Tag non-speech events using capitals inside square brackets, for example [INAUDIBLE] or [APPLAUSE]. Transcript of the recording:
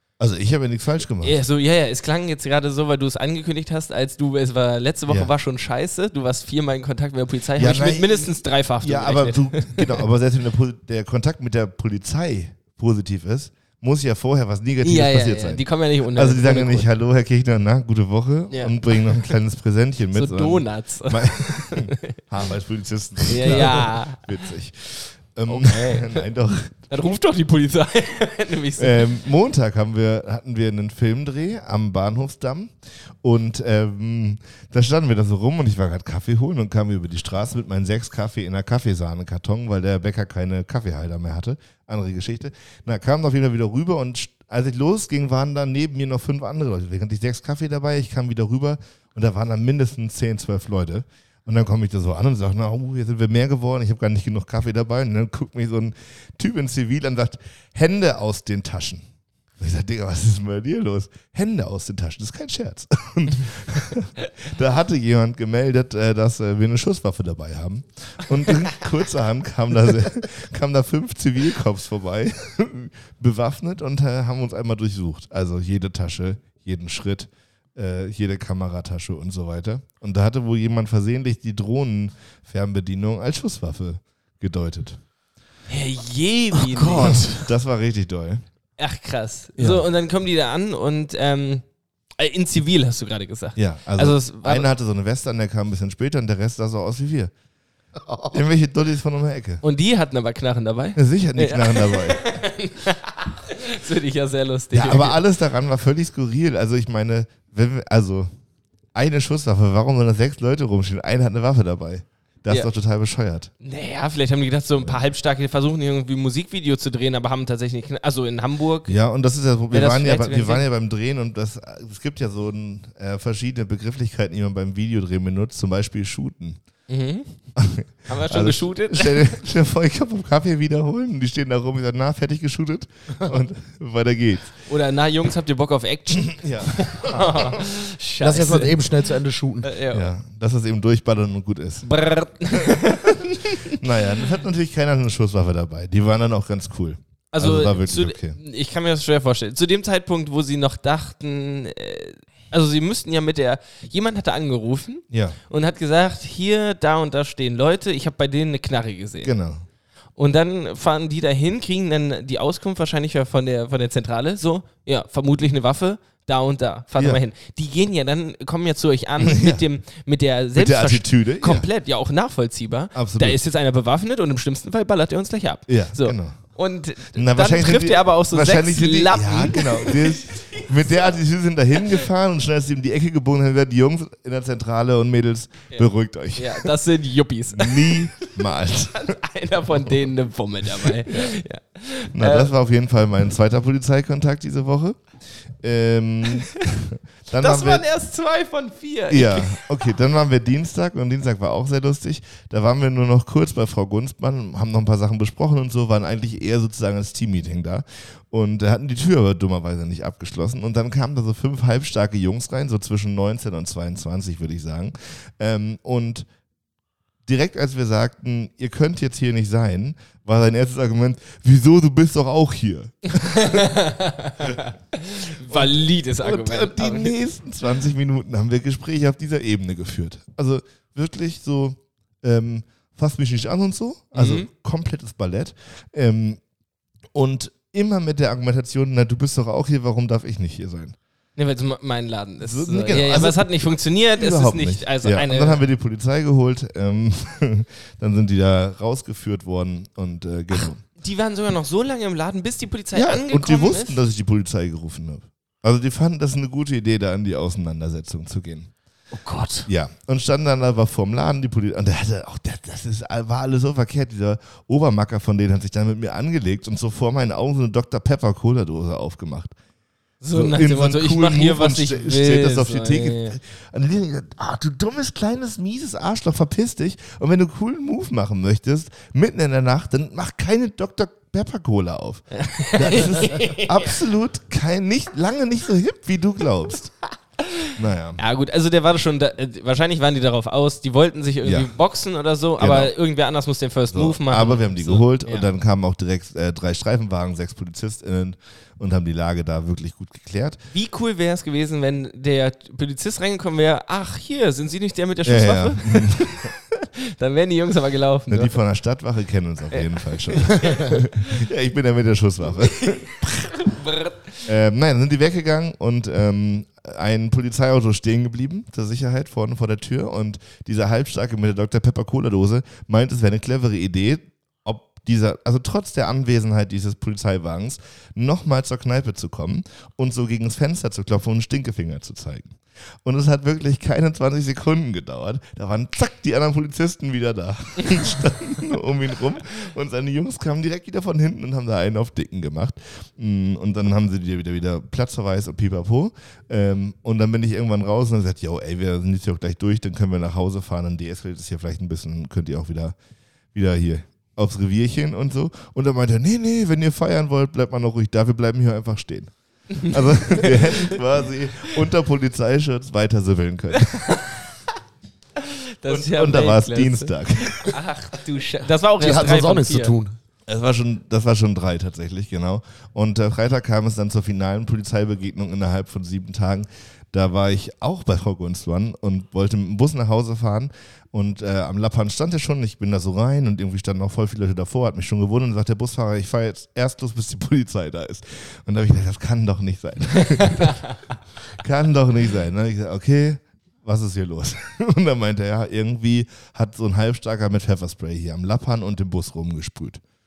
Also ich habe ja nichts falsch gemacht. Ja, so, ja, ja, es klang jetzt gerade so, weil du es angekündigt hast, als du, es war, letzte Woche Ja. war schon scheiße, du warst viermal in Kontakt mit der Polizei, Ja, hab ich nein, mit mindestens drei Verhaftungen Ja, aber gerechnet. du, genau, aber selbst wenn der, Pol- der Kontakt mit der Polizei positiv ist, muss ja vorher was Negatives ja, ja, passiert ja, sein. die kommen ja nicht unter. also die sagen ja ohne nicht, Grund. hallo Herr Kirchner, na, gute Woche Ja. und bringen noch ein kleines Präsentchen mit. so sondern- Donuts. [LAUGHS] [LAUGHS] Mein- Haben als Polizisten. Ja, Klar. ja. [LAUGHS] Witzig. Ähm, Okay. [LAUGHS] Nein, doch. Dann ruft doch die Polizei. [LAUGHS] Nämlich so. Ähm, Montag haben wir, hatten wir einen Filmdreh am Bahnhofsdamm und ähm, da standen wir da so rum und ich war gerade Kaffee holen und kam über die Straße mit meinen sechs Kaffee in einer Kaffeesahnekarton, weil der Bäcker keine Kaffeehalter mehr hatte. Andere Geschichte. Na, kam auf jeden Fall wieder rüber und st- als ich losging, waren da neben mir noch fünf andere Leute. Deswegen hatte ich sechs Kaffee dabei, ich kam wieder rüber und da waren dann mindestens zehn, zwölf Leute. Und dann komme ich da so an und sage, na, oh, jetzt sind wir mehr geworden, ich habe gar nicht genug Kaffee dabei. Und dann guckt mich so ein Typ in Zivil an und sagt, Hände aus den Taschen. Und ich sage, Digga, was ist denn bei dir los? Hände aus den Taschen, das ist kein Scherz. [LAUGHS] Und da hatte jemand gemeldet, äh, dass äh, wir eine Schusswaffe dabei haben. Und kurzerhand kamen da, se- kamen da fünf Zivilcops vorbei, [LAUGHS] bewaffnet und äh, haben uns einmal durchsucht. Also jede Tasche, jeden Schritt, äh, jede Kameratasche und so weiter. Und da hatte wohl jemand versehentlich die Drohnenfernbedienung als Schusswaffe gedeutet. Herr Jemini. Oh Das war richtig doll. Ach krass. Ja. So, und dann kommen die da an und ähm, äh, in Zivil hast du gerade gesagt. Ja, Also also, es war- einer hatte so eine Weste an, der kam ein bisschen später und der Rest sah so aus wie wir. Oh. Irgendwelche Dullis von um der Ecke. Und die hatten aber Knarren dabei. [LAUGHS] Ja, Sicher nicht Ja. [LAUGHS] Knarren dabei. Das finde ich ja sehr lustig. Ja, aber alles daran war völlig skurril. Also ich meine, wenn wir, also eine Schusswaffe, warum sollen da sechs Leute rumstehen? Einer hat eine Waffe dabei. Das Ja. ist doch total bescheuert. naja, vielleicht haben die gedacht, so ein paar Halbstarke versuchen irgendwie ein Musikvideo zu drehen, aber haben tatsächlich Knarren. Also in Hamburg. Ja, und das ist ja, wir, Wäre das waren ja, vielleicht bei- wir sogar waren ja beim Drehen und das, es gibt ja so ein, äh, verschiedene Begrifflichkeiten, die man beim Videodrehen benutzt, zum Beispiel shooten. Mhm. haben wir schon Also- geshootet? Stell dir, [LAUGHS] stell dir vor, ich kann vom Kaffee wiederholen und die stehen da rum und sagen, na, fertig geshootet und weiter [LAUGHS] geht's. Oder na Jungs, habt ihr Bock auf Action? Ja. Scheiße. Lass jetzt mal eben schnell zu Ende shooten. Äh, ja. ja, dass das eben durchballern und gut ist. Brrr. Naja, das hat natürlich keiner eine Schusswaffe dabei. Die waren dann auch ganz cool. Also, Also war wirklich zu, okay. ich kann mir das schwer vorstellen. Zu dem Zeitpunkt, wo sie noch dachten, äh, also sie müssten ja mit der, jemand hatte angerufen Ja, und hat gesagt, hier, da und da stehen Leute, ich habe bei denen eine Knarre gesehen. genau. Und dann fahren die dahin, kriegen dann die Auskunft wahrscheinlich ja von der, von der Zentrale, so, ja, vermutlich eine Waffe, da und da, fahrt Ja. mal hin. Die gehen ja dann, kommen ja zu euch [LAUGHS] an mit, dem, mit der Mit der Selbstverständlichkeit. Attitüde. Komplett, ja. auch nachvollziehbar. Absolut. Da ist jetzt einer bewaffnet und im schlimmsten Fall ballert er uns gleich ab. Ja, so. genau. Und Na, dann wahrscheinlich sind trifft die- er aber auch so wahrscheinlich sechs sind die, Lappen. Ja, genau. Die, mit der Attitüde sind da hingefahren und schnell ist sie um die Ecke gebogen und haben gesagt, die Jungs in der Zentrale und Mädels, beruhigt euch. Ja, das sind [LAUGHS] Yuppies. Niemals. Einer von denen eine Wumme dabei. Ja. Na, Äh, das war auf jeden Fall mein zweiter Polizeikontakt diese Woche. [LAUGHS] Ähm, dann Das haben wir, waren erst zwei von vier. Ja, okay, dann waren wir Dienstag und Dienstag war auch sehr lustig. Da waren wir nur noch kurz bei Frau Gunstmann, haben noch ein paar Sachen besprochen und so, waren eigentlich eher sozusagen als Teammeeting da und hatten die Tür aber dummerweise nicht abgeschlossen. Und dann kamen da so fünf halbstarke Jungs rein, so zwischen 19 und 22, würde ich sagen. Ähm, und direkt als wir sagten, ihr könnt jetzt hier nicht sein, war sein erstes Argument, wieso, du bist doch auch hier. Valides Und, Argument. und die Aber- nächsten 20 Minuten haben wir Gespräche auf dieser Ebene geführt. Also wirklich so, ähm, fass mich nicht an und so. Also Mhm. komplettes Ballett. Ähm, und immer mit der Argumentation, na, du bist doch auch hier, warum darf ich nicht hier sein? Nee, weil es me- mein Laden ist. So, So, genau, ja, ja, also aber es hat nicht funktioniert, es ist Überhaupt nicht. Also ja. eine. und dann haben wir die Polizei geholt, ähm, [LAUGHS] dann sind die da rausgeführt worden und äh, genau. die waren sogar noch so lange im Laden, bis die Polizei Ja, angekommen und die wussten, ist. dass ich die Polizei gerufen habe. Also die fanden das eine gute Idee, da an die Auseinandersetzung zu gehen. Oh Gott. Ja, und stand dann aber vorm Laden, die Polizei, und der hatte auch, das, das ist, war alles so verkehrt, dieser Obermacker von denen hat sich dann mit mir angelegt und so vor meinen Augen so eine Dr. Pepper Cola Dose aufgemacht. So nach in dem einem Motto, ich mach coolen hier, Move was und ich ste- will. stellt das auf die So, Theke. ja, ja. Und Lilly sagt, ah, du dummes, kleines, mieses Arschloch, verpiss dich. Und wenn du einen coolen Move machen möchtest, mitten in der Nacht, dann mach keine Dr. Pepper Cola auf. Das [LAUGHS] ist absolut kein, nicht, lange nicht so hip, wie du glaubst. Naja. Ja, gut, also der war schon, da, äh, wahrscheinlich waren die darauf aus, die wollten sich irgendwie Ja. Genau. boxen oder so, aber irgendwer anders muss den First So, Move machen. aber wir haben die So, geholt ja. und dann kamen auch direkt äh, drei Streifenwagen, sechs PolizistInnen und haben die Lage da wirklich gut geklärt. Wie cool wäre es gewesen, wenn der Polizist reingekommen wäre, ach, hier, sind Sie nicht der mit der Ja, Schusswaffe? ja. Dann wären die Jungs aber gelaufen. Na, so. die von der Stadtwache kennen uns auf jeden [LAUGHS] Fall schon. ja, ich bin ja mit der Schusswaffe. Brrr. Ähm, nein, dann sind die weggegangen und ähm, ein Polizeiauto stehen geblieben, zur Sicherheit, vorne vor der Tür. Und dieser Halbstarke mit der Dr. Pepper Cola Dose meint, es wäre eine clevere Idee, ob dieser, also trotz der Anwesenheit dieses Polizeiwagens, nochmal zur Kneipe zu kommen und so gegen das Fenster zu klopfen und einen Stinkefinger zu zeigen. Und es hat wirklich keine 20 Sekunden gedauert. Da waren zack die anderen Polizisten wieder da. Und standen [LAUGHS] um ihn rum. Und seine Jungs kamen direkt wieder von hinten und haben da einen auf Dicken gemacht. Mm, Und dann haben sie dir wieder, wieder Platzverweis und pipapo. Ähm, und dann bin ich irgendwann raus und habe gesagt: Yo, ey, wir sind jetzt hier auch gleich durch, dann können wir nach Hause fahren. Dann deeskaliert es hier vielleicht ein bisschen, könnt ihr auch wieder, wieder hier aufs Revierchen und so. Und dann meinte er: Nee, nee, wenn ihr feiern wollt, bleibt man noch ruhig da. Wir bleiben hier einfach stehen. [LAUGHS] Also [LAUGHS] wir hätten quasi unter Polizeischutz weiter sibbeln können. Das ist Und, ja und da war es Weltklasse. Dienstag. Ach du Scheiße. Das war auch Die erst hatten drei sonst auch von nichts zu vier. tun. Es war schon, das war schon drei tatsächlich, genau. Und äh, Freitag kam es dann zur finalen Polizeibegegnung innerhalb von sieben Tagen. Da war ich auch bei Frau Gunstmann und wollte mit dem Bus nach Hause fahren. Und äh, am Lappan stand er schon, ich bin da so rein und irgendwie standen auch voll viele Leute davor, hat mich schon gewundert und sagt der Busfahrer, ich fahre jetzt erst los, bis die Polizei da ist. Und da habe ich gedacht, das kann doch nicht sein. [LAUGHS] kann doch nicht sein. Dann habe ich gesagt, okay, was ist hier los? [LAUGHS] Und dann meinte er, ja, irgendwie hat so ein Halbstarker mit Pfefferspray hier am Lappan und im Bus rumgesprüht.